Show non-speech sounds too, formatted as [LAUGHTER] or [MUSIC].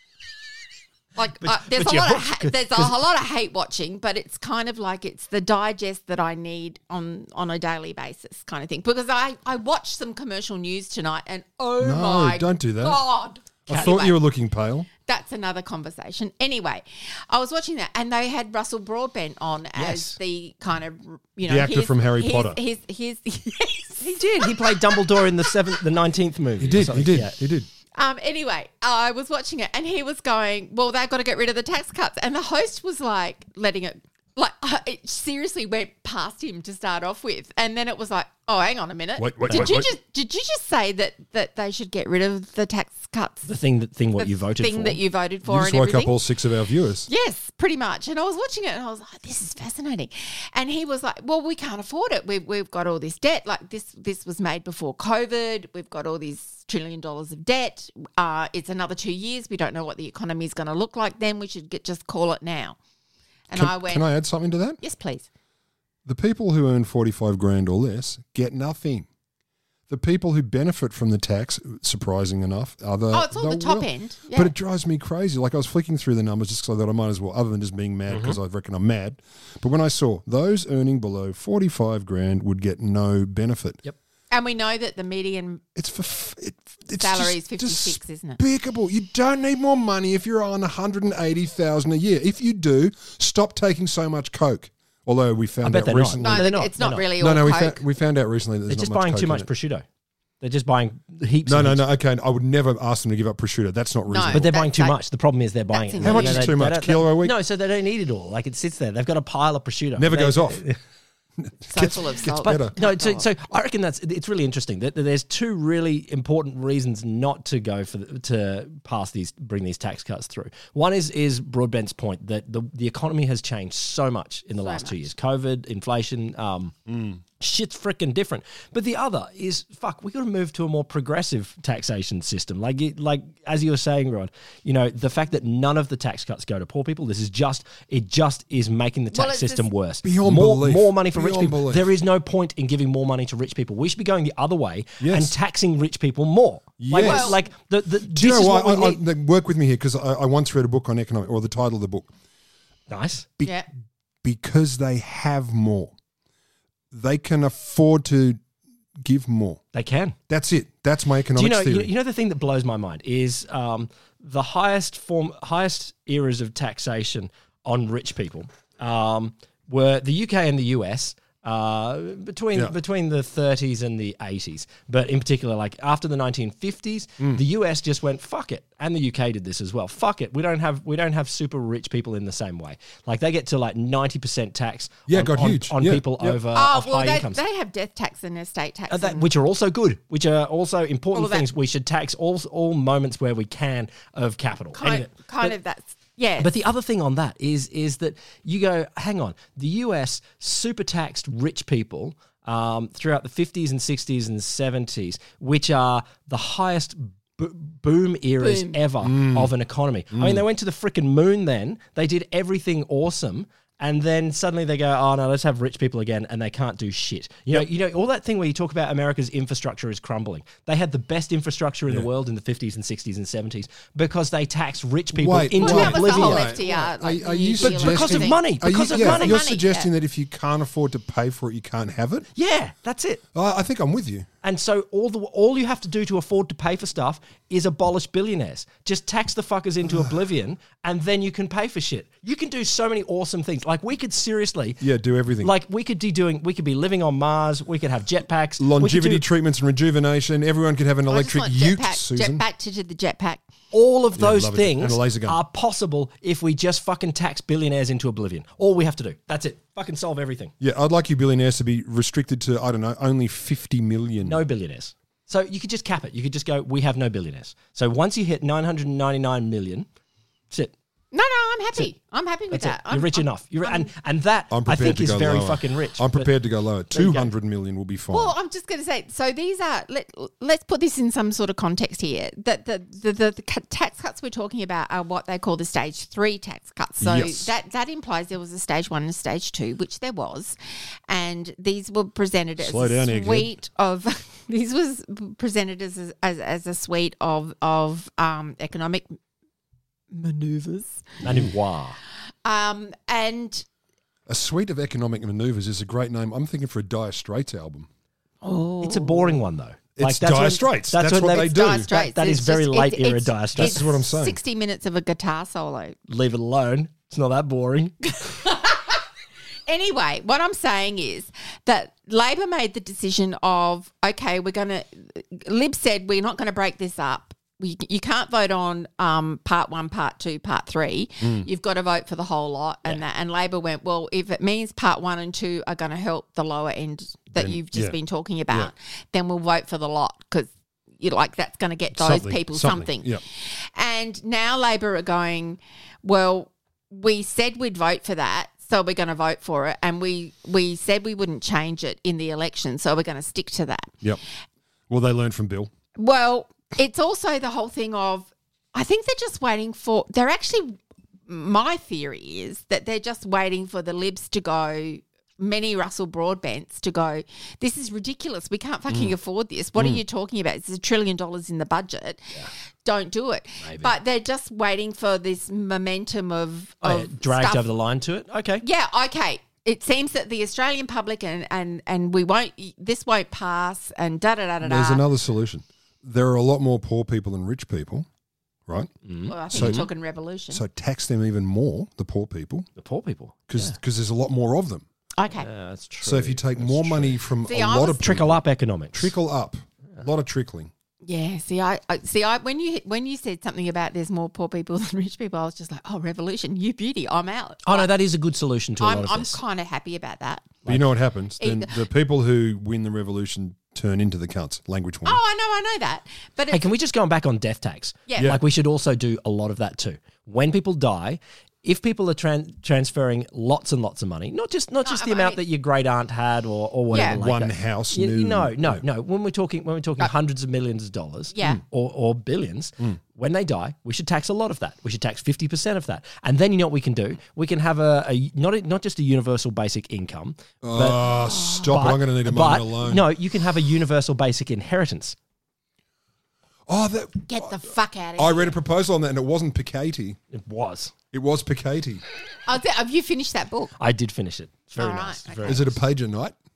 Like uh, there's but a you're lot of hooked ha- there's a lot of hate watching, but it's kind of like it's the digest that I need on on a daily basis kind of thing. Because I I watched some commercial news tonight, and oh No, my don't do that. God, I thought you Anyway were looking pale. that's another conversation. Anyway, I was watching that, and they had Russell Broadbent on Yes. as the kind of you know The actor here's- from Harry here's- Potter. Here's, [LAUGHS] here's, yes. He did. He played Dumbledore in the seventh, the nineteenth movie. He did. He did. He did. Um, anyway, I was watching it, and he was going, "Well, they've got to get rid of the tax cuts," and the host was like, letting it. Like uh, it seriously went past him to start off with, and then it was like, "Oh, hang on a minute! Wait, wait, did wait, you wait. just did you just say that that they should get rid of the tax cuts? The thing that thing what The you voted thing for. that you voted for, You just and woke everything? up all six of our viewers. Yes, pretty much. And I was watching it and I was like, this is fascinating. And he was like, well, we can't afford it. We've, we've got all this debt. Like this, this was made before COVID. We've got all these trillion dollars of debt. Uh, it's another two years. We don't know what the economy is going to look like then. We should get, just call it now. And Can, I went, can I add something to that? yes, please. The people who earn 45 grand or less get nothing. The people who benefit from the tax, surprising enough, are the Oh, it's all the top end, yeah. But it drives me crazy. Like I was flicking through the numbers just so that I might as well, other than just being mad because I reckon I'm mad. But when I saw those earning below forty five grand would get no benefit. Yep. And we know that the median it's for f- it, it's salary is just 56, isn't it? Despicable. You don't need more money if you're on 180,000 a year. If you do, stop taking so much coke. Although we found bet out they're not. recently. No, No, they're not. It's not They're not. really No, all no, we coke. found, we found out recently that They're there's just not much buying coke too in much it. prosciutto. They're just buying heaps. No, and no, heaps. no. Okay, I would never ask them to give up prosciutto. That's not reasonable. But they're buying that's too like- much. The problem is they're buying it. How much You know, is they- too they much? don't- Kilo a week? No, so they don't eat it all. Like it sits there. They've got a pile of prosciutto. Never They- goes [LAUGHS] off. so gets- full of gets salt. better. But no, Oh. so, so I reckon that's it's really interesting. That that there's two really important reasons not to go for the, to pass these bring these tax cuts through. One is is Broadbent's point that the the economy has changed so much in the last two years: COVID, inflation, um, Mm. shit's freaking different. But the other is fuck, we got to move to a more progressive taxation system. Like it, like as you were saying, Rod, you know the fact that none of the tax cuts go to poor people. This is just it just is making the Well, tax it's just- system worse. Beyond more, belief. more money for rich Beyond people. belief. There is no point in giving more money to rich people. We should be going the other way Yes. and taxing rich people more. Like, Yes. like the, the, Do you this know is why? what we I, I, need. then work with me here because I, I once read a book on economic, or the title of the book, nice. be- yeah. because they have more. They can afford to give more. They can. That's it. That's Do my you economics know, you, theory. you know the thing that blows my mind is um, the highest form, highest eras of taxation on rich people um, were the UK and the US uh, between Yeah. between the 30s and the 80s. But in particular, like after the 1950s, Mm. the US just went fuck it, and the UK did this as well. Fuck it, we don't have we don't have super rich people in the same way. Like they get to like 90 percent tax. Yeah, on, got on- huge. on Yeah, people yeah. over Oh, uh, of well, high they, incomes. they have death tax and estate tax. Uh, that, and- which are also good, which are also important All of that. things. We should tax all all moments where we can of capital. kind, Anyway, kind but- of that's yeah. But the other thing on that is is that you go, hang on, the US super taxed rich people um, throughout the 50s and 60s and 70s, which are the highest. bo- Boom eras Boom. ever of an economy. I mean, they went to the freaking moon then. They did everything awesome. And then suddenly they go, oh no, let's have rich people again, and they can't do shit. You know, you know, all that thing where you talk about America's infrastructure is crumbling. They had the best infrastructure in the world in the fifties and sixties and seventies because they taxed rich people Wait, into well, that was the oblivion. whole FDR. Like, Are, are you New Deal suggesting Because of thing. money. Are you- Because of yeah, money. You're Money, suggesting yeah. that if you can't afford to pay for it, you can't have it. Yeah, that's it. I, I think I'm with you. And so all the all you have to do to afford to pay for stuff is abolish billionaires. Just tax the fuckers [SIGHS] into oblivion, and then you can pay for shit. You can do so many awesome things. Like we could seriously, Yeah, do everything. Like we could be doing, we could be living on Mars. We could have jetpacks. we could Longevity do treatments and rejuvenation. Everyone could have an I just electric want uke, jetpack, Susan. Jetpack to the jetpack. all of those love it. And things a laser gun. are possible if we just fucking tax billionaires into oblivion. All we have to do. That's it. Fucking solve everything. Yeah, I'd like you billionaires to be restricted to, I don't know, only 50 million. No billionaires. So you could just cap it. You could just go, we have no billionaires. So once you hit 999 million, that's it. No, no, I'm happy. I'm happy with That's that. it. I'm, You're rich I'm- enough. You're, and, and that, I'm I prepared think, to is go very lower. fucking rich. I'm but- prepared to go lower. you go. 200 million will be fine. Well, I'm just going to say. So these are. Let, let's put this in some sort of context here. That the the, the the cut- tax cuts we're talking about are what they call the stage three tax cuts. So Yes. that that implies there was a stage one and a stage two, which there was, and these were presented as Slow a down here, kid. suite of. [LAUGHS] These was presented as a, as, as a suite of of um, economic maneuvers, Manoir. um, and a suite of economic maneuvers is a great name. I'm thinking for a Dire Straits album. It's a boring one, though. It's Dire Straits. That's what they do. Dire Straits. That- that It's is very late it's- era it's- Dire Straits. it's This is what I'm saying. Sixty minutes of a guitar solo. Leave it alone. It's not that [LAUGHS] boring. Anyway, what I'm saying is that Labor made the decision of okay, we're going to. Lib said we're not going to break this up. You, you can't vote on um, part one, part two, part three. You've got to vote for the whole lot, and that. And Labor went well. If it means part one and two are going to help the lower end that Then- you've just yeah. been talking about, then we'll vote for the lot because you like that's going to get those Something, people something, something. yep. And now Labor are going, well, we said we'd vote for that, so we're going to vote for it, and we we said we wouldn't change it in the election, so we're going to stick to that. Yep. Well, they learned from Bill. Well, it's also the whole thing of I think they're just waiting for they're actually my theory is that they're just waiting for the libs to go many Russell Broadbents to go, this is ridiculous. We can't fucking Mm. afford this. What are Mm. you talking about? It's a trillion dollars in the budget. Don't do it. But they're just waiting for this momentum of, Oh, of yeah, dragged stuff over the line to it. Okay. yeah, okay. It seems that the Australian public and and and we won't. This won't pass. And da da da da da. There's another solution. There are a lot more poor people than rich people, right? Well, I think you're talking revolution. So tax them even more, the poor people. The poor people. Because there's a lot more of them. Okay. Uh, that's true. So if you take more money from See, a I lot was- of Trickle up economics. Trickle up. A lot of trickling. Yeah. See, I, I see. I when you when you said something about there's more poor people [LAUGHS] than rich people, I was just like, oh, revolution, you beauty. I'm out. Oh no, that is a good solution to a I'm lot of I'm this. kind of happy about that. But you know what happens? Then Either- the people who win the revolution turn into the cunts. Language Oh, warning. I know, I know that. But Hey, it's, can we just go on back on death tax? Yeah. Yeah. Like we should also do a lot of that too. When people die, if people are tran- transferring lots and lots of money, not just not just the amount that your great aunt had or, or whatever, Yeah. like One that. house, You- you- new- Mm. No, no, no. When we're talking when we're talking hundreds of millions of dollars, Yeah. Mm. or, or billions, Mm. when they die, we should tax a lot of that. We should tax fifty percent of that, and then you know what we can do? We can have a, a not a, not just a universal basic income. Ah, stop it. I'm gonna need a but- moment alone. No, you can have a universal basic inheritance. Oh, that, get the fuck out of I here. read a proposal on that and it wasn't Piketty. It was. It was Piketty. I was- have you finished that book? I did finish it. It's very All right, nice. okay. Is it a page a night?